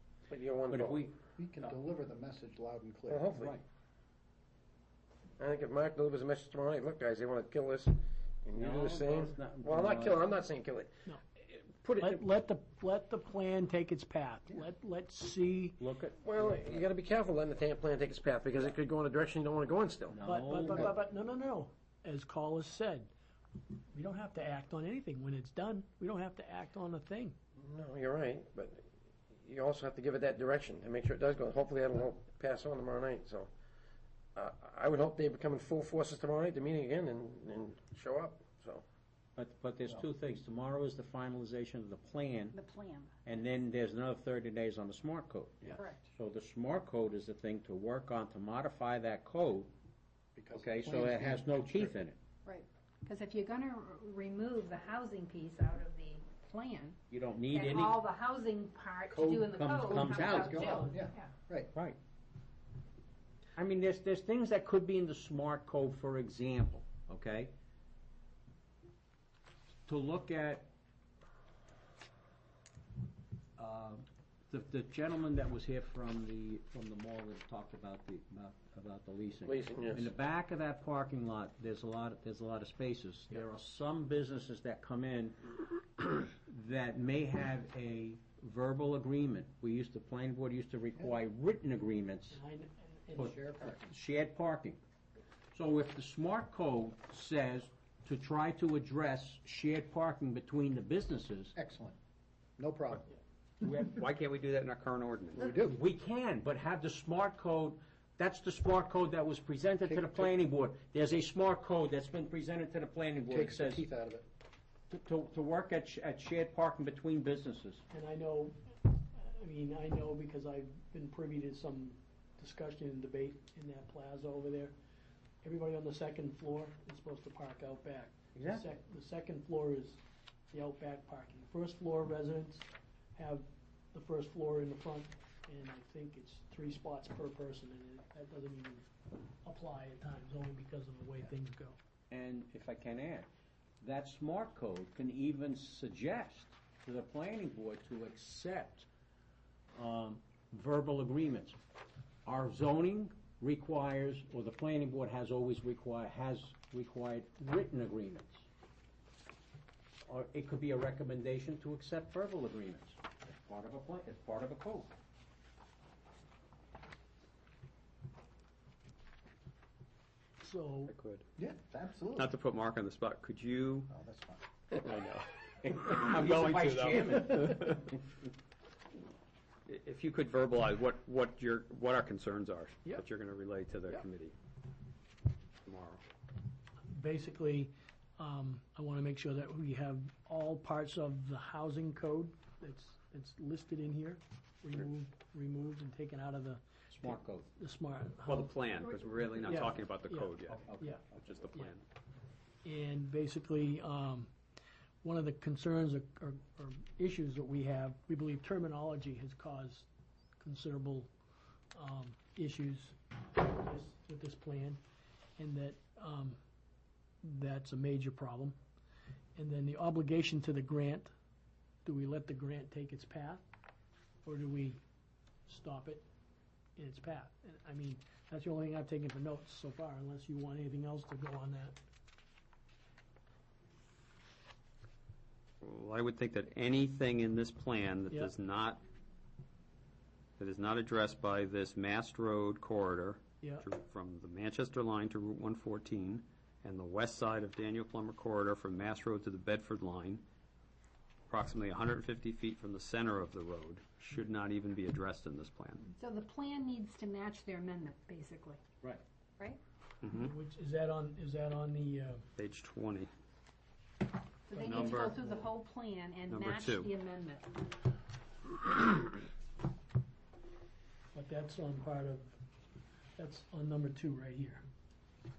but you're one But if vote. we, We can deliver the message loud and clear. Well, hopefully. right, I think if Mark delivers a message tomorrow night, look, guys, they wanna kill us, and you do No, the same. that's not- Well, I'm not no. killing, I'm not saying kill it. No. Put it, Let, let the, let the plan take its path. Let, let's see, look at, well, you gotta be careful letting the ta- plan take its path, because it could go in a direction you don't wanna go in still. but, but, but, no, but, but, no, no, no. As Carl has said, we don't have to act on anything. When it's done, we don't have to act on a thing. No, you're right, but you also have to give it that direction and make sure it does go. Hopefully that'll help pass on tomorrow night, so. Uh, I would hope they become in full forces tomorrow night, the meeting again, and, and show up, so. but, but there's two things. Tomorrow is the finalization of the plan, The plan, and then there's another thirty days on the smart code. correct. So the smart code is the thing to work on to modify that code, because okay, the so plan's it has no being teeth constricted. in it. Right. Because if you're gonna r- remove the housing piece out of the plan, You don't need then any, all the housing part to do in the Code comes- code comes comes out out. too. Gone, yeah. right. I mean, there's, there's things that could be in the smart code, for example, okay? To look at, uh, the, the gentleman that was here from the, from the mall that talked about the, about, about the leasing. Leasing, yes. In the back of that parking lot, there's a lot, there's a lot of spaces. There are some businesses that come in that may have a verbal agreement. We used to, planning board used to require written agreements And- and- for and- Share parking. shared parking. So if the smart code says to try to address shared parking between the businesses, Excellent. No problem. Why can't we do that in our current ordinance? We do. we can, but have the smart code, that's the smart code that was presented to the planning board. There's a smart code that's been presented to the planning board that Takes the says teeth out of it. to, to- to work at, sh- at shared parking between businesses. And I know, I mean, I know because I've been privy to some discussion and debate in that plaza over there. Everybody on the second floor is supposed to park out back. The Exactly. sec- The second floor is the out back parking. First floor residents have the first floor in the front, and I think it's three spots per person, and it- that doesn't even apply at times, only because of the way things go. And if I can add, that smart code can even suggest to the planning board to accept um, verbal agreements. Our zoning requires, or the planning board has always required, has required written agreements. Or it could be a recommendation to accept verbal agreements as part of a plan, as part of a code. So, could. Yeah, absolutely. Not to put Mark on the spot, could you? No, that's fine. I know. I'm going to, though. If you could verbalize what, what your, what our concerns are, that you're gonna relay to the committee tomorrow. basically, um, I want to make sure that we have all parts of the housing code that's, that's listed in here, removed, removed and taken out of the, Smart code. the smart. Well, the plan, because we're really not Yeah. talking about the Yeah. code yet, Okay. Yeah, just the Yeah. plan. and basically, um, one of the concerns or, or, or issues that we have, we believe terminology has caused considerable, um, issues with this, with this plan, and that, um, that's a major problem. And then the obligation to the grant, do we let the grant take its path, or do we stop it in its path? And, I mean, that's the only thing I've taken for notes so far, unless you want anything else to go on that. Well, I would think that anything in this plan that Yeah. does not, that is not addressed by this Mast Road corridor, Yeah. to- from the Manchester line to Route 114, and the west side of Daniel Plummer corridor from Mass Road to the Bedford line, approximately 150 feet from the center of the road, should not even be addressed in this plan. So the plan needs to match their amendment, basically. Right. Right? Which, is that on, is that on the, uh, Page 20. So they need to go Number- through the whole plan and Number match the two. amendment. but that's on part of, that's on number two right here.